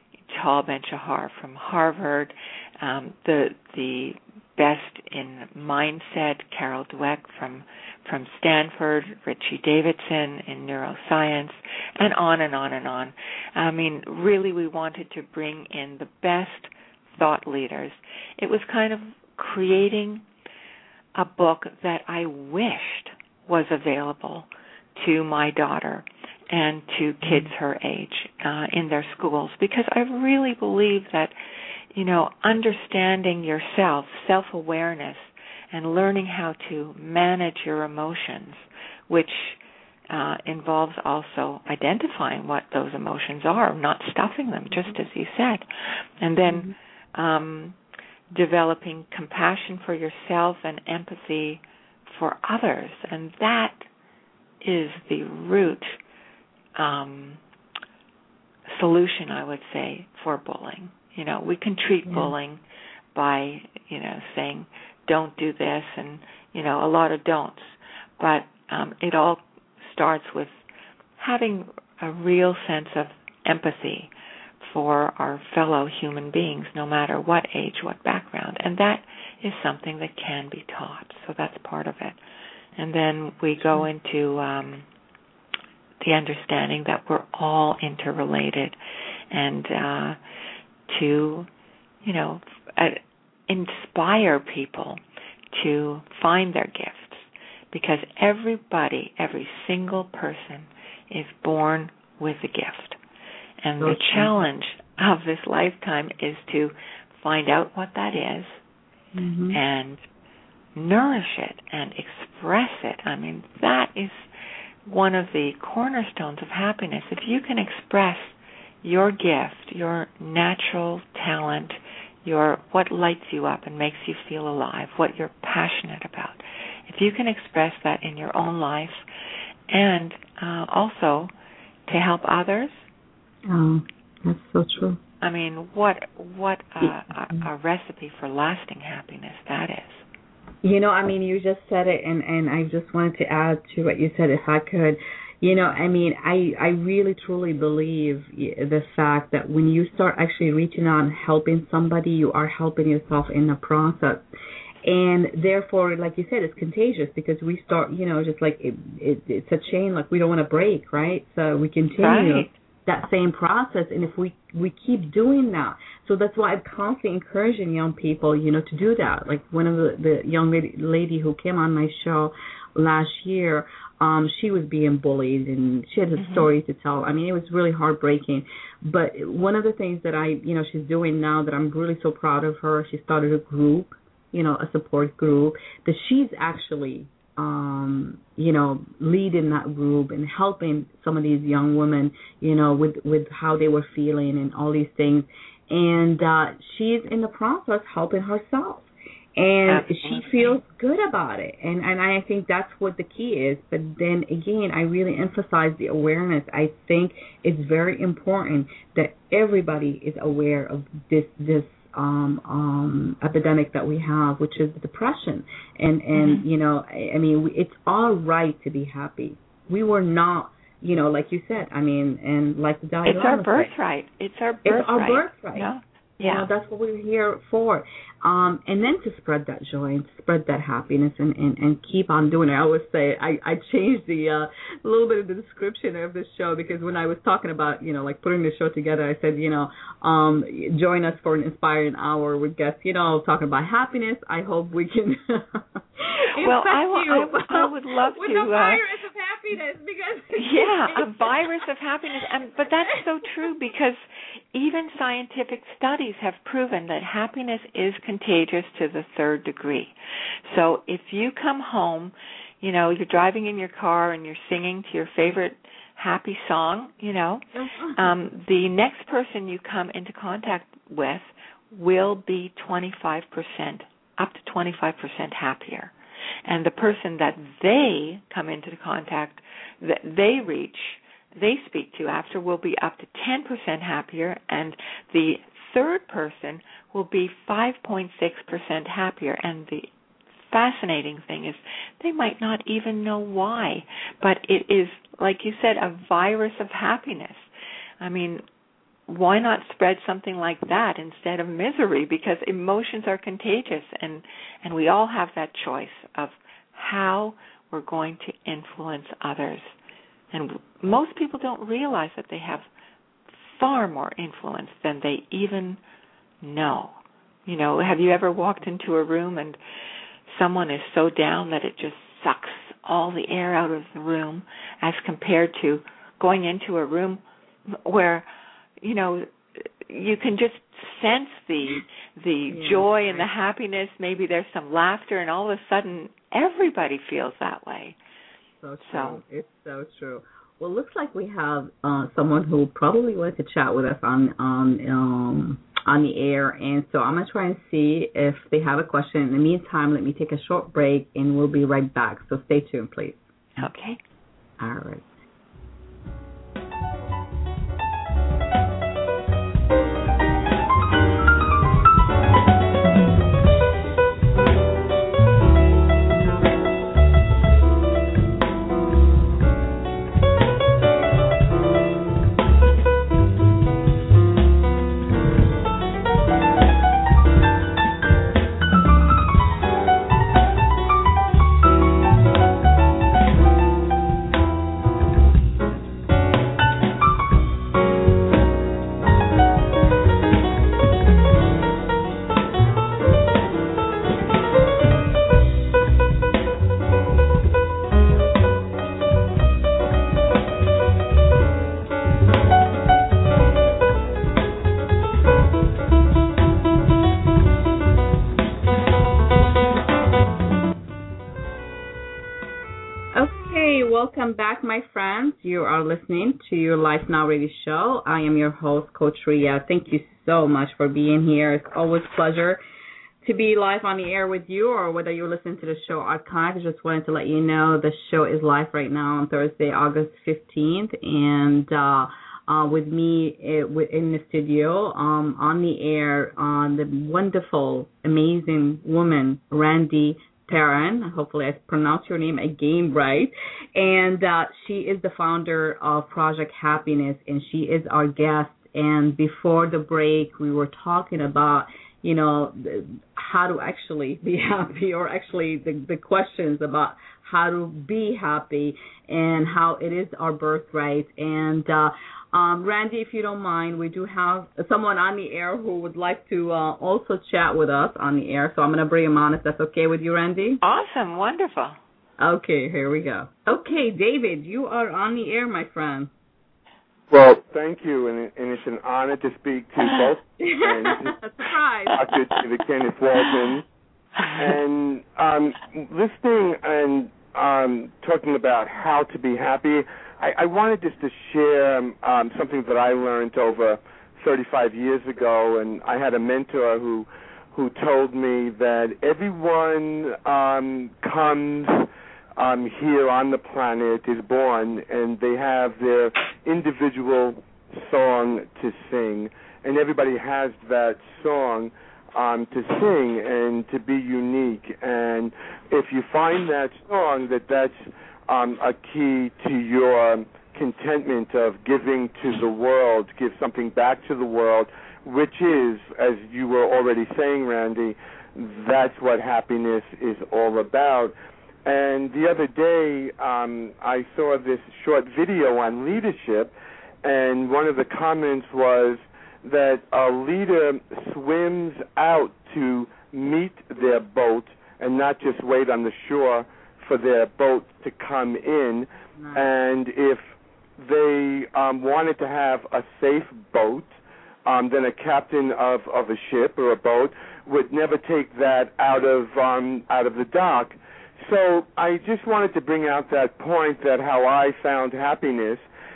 Tal Ben Shahar from Harvard, um, the the best in mindset, Carol Dweck from from Stanford, Richie Davidson in neuroscience, and on and on and on. I mean, really, we wanted to bring in the best thought leaders. It was kind of creating a book that I wished was available to my daughter and to kids her age uh, in their schools because I really believe that you know understanding yourself, self-awareness and learning how to manage your emotions which uh, involves also identifying what those emotions are, not stuffing them, just as you said, and then mm-hmm. um, developing compassion for yourself and empathy for others, and that is the root um, solution, I would say, for bullying. You know, we can treat yeah. bullying by, you know, saying, don't do this, and, you know, a lot of don'ts. But um, it all starts with having a real sense of empathy for our fellow human beings, no matter what age, what background. And that is something that can be taught. So that's part of it. And then we go into um, the understanding that we're all interrelated and uh, to, you know, uh, inspire people to find their gifts because everybody, every single person is born with a gift. And the challenge of this lifetime is to find out what that is mm-hmm. and nourish it and express it. I mean, that is one of the cornerstones of happiness. If you can express your gift, your natural talent, your what lights you up and makes you feel alive, what you're passionate about. If you can express that in your own life and uh, also to help others. Oh, that's so true. I mean, what what a, a, a recipe for lasting happiness that is. You know, I mean, you just said it, and and I just wanted to add to what you said, if I could. You know, I mean, I I really truly believe the fact that when you start actually reaching out and helping somebody, you are helping yourself in the process and therefore like you said it's contagious because we start you know just like it, it it's a chain like we don't want to break right so we continue right. that same process and if we we keep doing that so that's why I'm constantly encouraging young people, you know, to do that. Like one of the, the young lady, lady who came on my show last year, um, she was being bullied and she had a mm-hmm. story to tell. I mean, it was really heartbreaking. But one of the things that I, you know, she's doing now that I'm really so proud of her, she started a group, you know, a support group that she's actually um you know leading that group and helping some of these young women you know with with how they were feeling and all these things and uh she's in the process helping herself. And Absolutely. she feels good about it. And and I think that's what the key is. But then again I really emphasize the awareness. I think it's very important that everybody is aware of this this um um epidemic that we have which is depression. And and mm-hmm. you know I, I mean it's all right to be happy. We were not you know, like you said, I mean, and like the Dalai It's our birthright. It's our birthright. It's our birthright. Yeah. Yeah. You know, that's what we're here for. Um, and then to spread that joy and spread that happiness and, and, and keep on doing it. I always say I, I changed the uh, little bit of the description of the show because when I was talking about, you know, like putting the show together, I said, you know, um, join us for an inspiring hour with guests, you know, talking about happiness. I hope we can well, I, you I, I would love with to. With a uh, virus uh, of happiness because yeah, a virus of happiness. And but that's so true because even scientific studies have proven that happiness is contagious to the third degree. So if you come home, you know, you're driving in your car and you're singing to your favorite happy song, you know, um, the next person you come into contact with will be 25%, up to 25% happier. And the person that they come into contact that they reach they speak to after will be up to 10% happier. And the third person will be 5.6% happier. And the fascinating thing is they might not even know why, but it is, like you said, a virus of happiness. I mean, why not spread something like that instead of misery because emotions are contagious and and we all have that choice of how we're going to influence others and most people don't realize that they have far more influence than they even know you know have you ever walked into a room and someone is so down that it just sucks all the air out of the room as compared to going into a room where you know you can just sense the the yeah, joy and the happiness. Maybe there's some laughter and all of a sudden everybody feels that way. So true. So, it's so true. Well it looks like we have uh someone who probably wanted to chat with us on on um on the air and so i'm going to try and see if they have a question. In the meantime let me take a short break and we'll be right back so stay tuned please. Okay. All right You are listening to your Life Now Radio show. I am your host, Coach Ria. Thank you so much for being here. It's always a pleasure to be live on the air with you, or whether you're listening to the show archive. I just wanted to let you know the show is live right now on Thursday, August 15th, and uh, uh, with me uh, in the studio um, on the air, on the wonderful, amazing woman, Randy Perrin. Hopefully, I pronounced your name again right. And uh, she is the founder of Project Happiness, and she is our guest. And before the break, we were talking about, you know, how to actually be happy, or actually the, the questions about how to be happy and how it is our birthright. And uh, um, Randy, if you don't mind, we do have someone on the air who would like to uh, also chat with us on the air. So I'm going to bring him on if that's okay with you, Randy. Awesome, wonderful. Okay, here we go. Okay, David, you are on the air, my friend. Well, thank you, and, and it's an honor to speak to both Surprise. Dr. David Kenneth Walton. And um, listening and um, talking about how to be happy, I, I wanted just to share um, something that I learned over 35 years ago, and I had a mentor who who told me that everyone um, comes um, here on the planet is born, and they have their individual song to sing, and everybody has that song um, to sing and to be unique. And if you find that song, that that's um, a key to your contentment of giving to the world, give something back to the world, which is, as you were already saying, Randy, that's what happiness is all about. And the other day, um, I saw this short video on leadership, and one of the comments was that a leader swims out to meet their boat and not just wait on the shore for their boat to come in. And if they um, wanted to have a safe boat, um, then a captain of, of a ship or a boat would never take that out of um, out of the dock. So I just wanted to bring out that point that how I found happiness